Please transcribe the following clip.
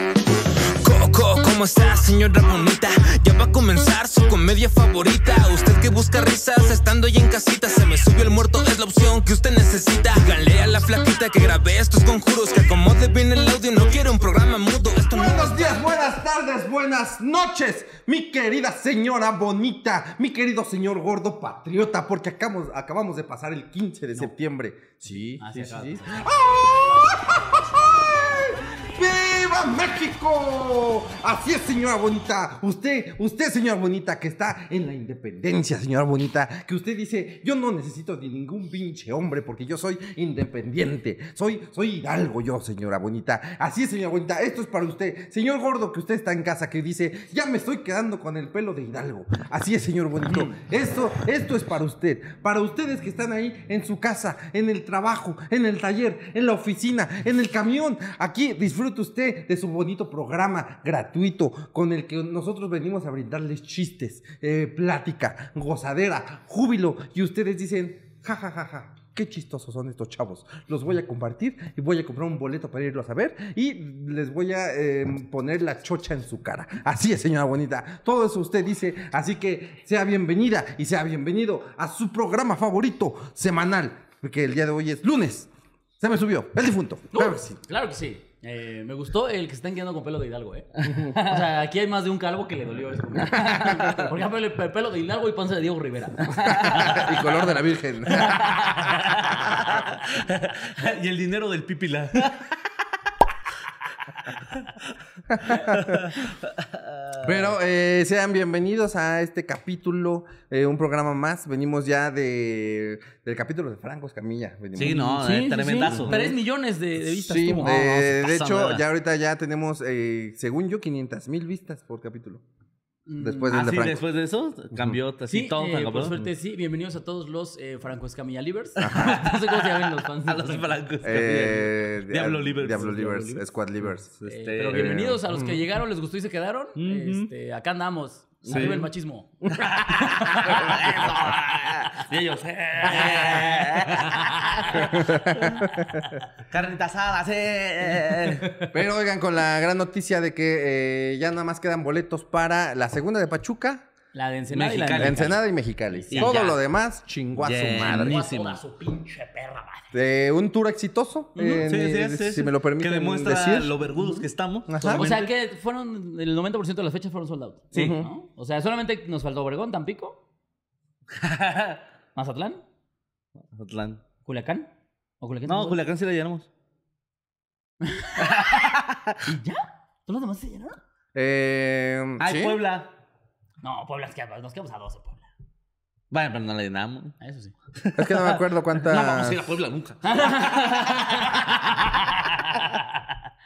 Coco, ¿cómo está, señora bonita? Ya va a comenzar su comedia favorita. Usted que busca risas estando ya en casita. Se me subió el muerto, es la opción que usted necesita. Galea la flaquita que grabé estos conjuros. Que acomode bien el audio, no quiero un programa mudo. Esto no- Buenos días, buenas tardes, buenas noches, mi querida señora bonita, mi querido señor gordo patriota, porque acabamos, acabamos de pasar el 15 de septiembre. Sí, Ah, sí, sí, acaba sí, de sí. ¡Ay! ¡Viva México! Así es, señora bonita. Usted, usted, señora bonita, que está en la independencia, señora bonita, que usted dice, yo no necesito de ningún pinche hombre porque yo soy independiente. Soy, soy hidalgo yo, señora bonita. Así es, señora bonita. Esto es para usted. Señor gordo, que usted está en casa, que dice, ya me estoy quedando con el pelo de hidalgo. Así es, señor bonito. Esto, esto es para usted. Para ustedes que están ahí en su casa, en el trabajo, en el taller, en la oficina, en el camión. Aquí disfrute usted de su bonito programa gratuito con el que nosotros venimos a brindarles chistes, eh, plática, gozadera, júbilo. Y ustedes dicen, ja, ja, ja, ja. Qué chistosos son estos chavos. Los voy a compartir y voy a comprar un boleto para irlos a ver y les voy a eh, poner la chocha en su cara. Así es, señora bonita. Todo eso usted dice. Así que sea bienvenida y sea bienvenido a su programa favorito semanal, porque el día de hoy es lunes. Se me subió el difunto. Claro que sí. Claro que sí. Eh, me gustó el que se están quedando con pelo de Hidalgo, ¿eh? o sea, aquí hay más de un calvo que le dolió el Porque hay pelo, pe- pelo de Hidalgo y panza de Diego Rivera. y color de la Virgen. y el dinero del pipila. Pero eh, sean bienvenidos a este capítulo, eh, un programa más. Venimos ya de, del capítulo de Franco Escamilla. Venimos. Sí, no, eh, tremendazo. Tres millones de, de vistas. Sí, tuvo. Ah, eh, no, se de pasa, hecho, ¿verdad? ya ahorita ya tenemos, eh, según yo, 500 mil vistas por capítulo. Después del Ah, de sí, Franco. después de eso, cambió así Sí, todo. eh, Franco, por ¿no? suerte sí. Bienvenidos a todos los eh, Franco Escamilla Livers. no sé cómo se llaman los fans. de A los Franco. blancos. Eh, Dia- Diablo Livers. Diablo Diablo Livers, Livers. Squad Livers. Eh, Este, pero bienvenidos a los que llegaron, les gustó y se quedaron. Ujú. este, acá andamos. Sí. Arriba el machismo. Eso. y ellos. eh. Carnitas asadas. eh. Pero oigan, con la gran noticia de que eh, ya nada más quedan boletos para la segunda de Pachuca, La de Ensenada y la Mexicali. de Ensenada y Mexicali. Y Todo ya. lo demás, chingua su madre. Llenísimo. Toda su pinche perra madre. Eh, un tour exitoso, eh, Sí, sí, eh, sí, si sí. me lo permiten Que demuestra decir. lo vergudos que estamos. Ajá. O sea que fueron, el 90% de las fechas fueron sold out. Sí. ¿no? O sea, solamente nos faltó Obregón, Tampico, Mazatlán, Mazatlán. Culiacán. ¿O Culiacán? No, Culiacán sí la llenamos. ¿Y ya? ¿Todos los demás se llenaron? Eh, Ay, sí. Puebla. No, Puebla, es que nos quedamos a 12, Puebla. Bueno, pero no la llenamos. Ah, Eso sí. Es que no me acuerdo cuántas. No pues, vamos a ir a Puebla nunca.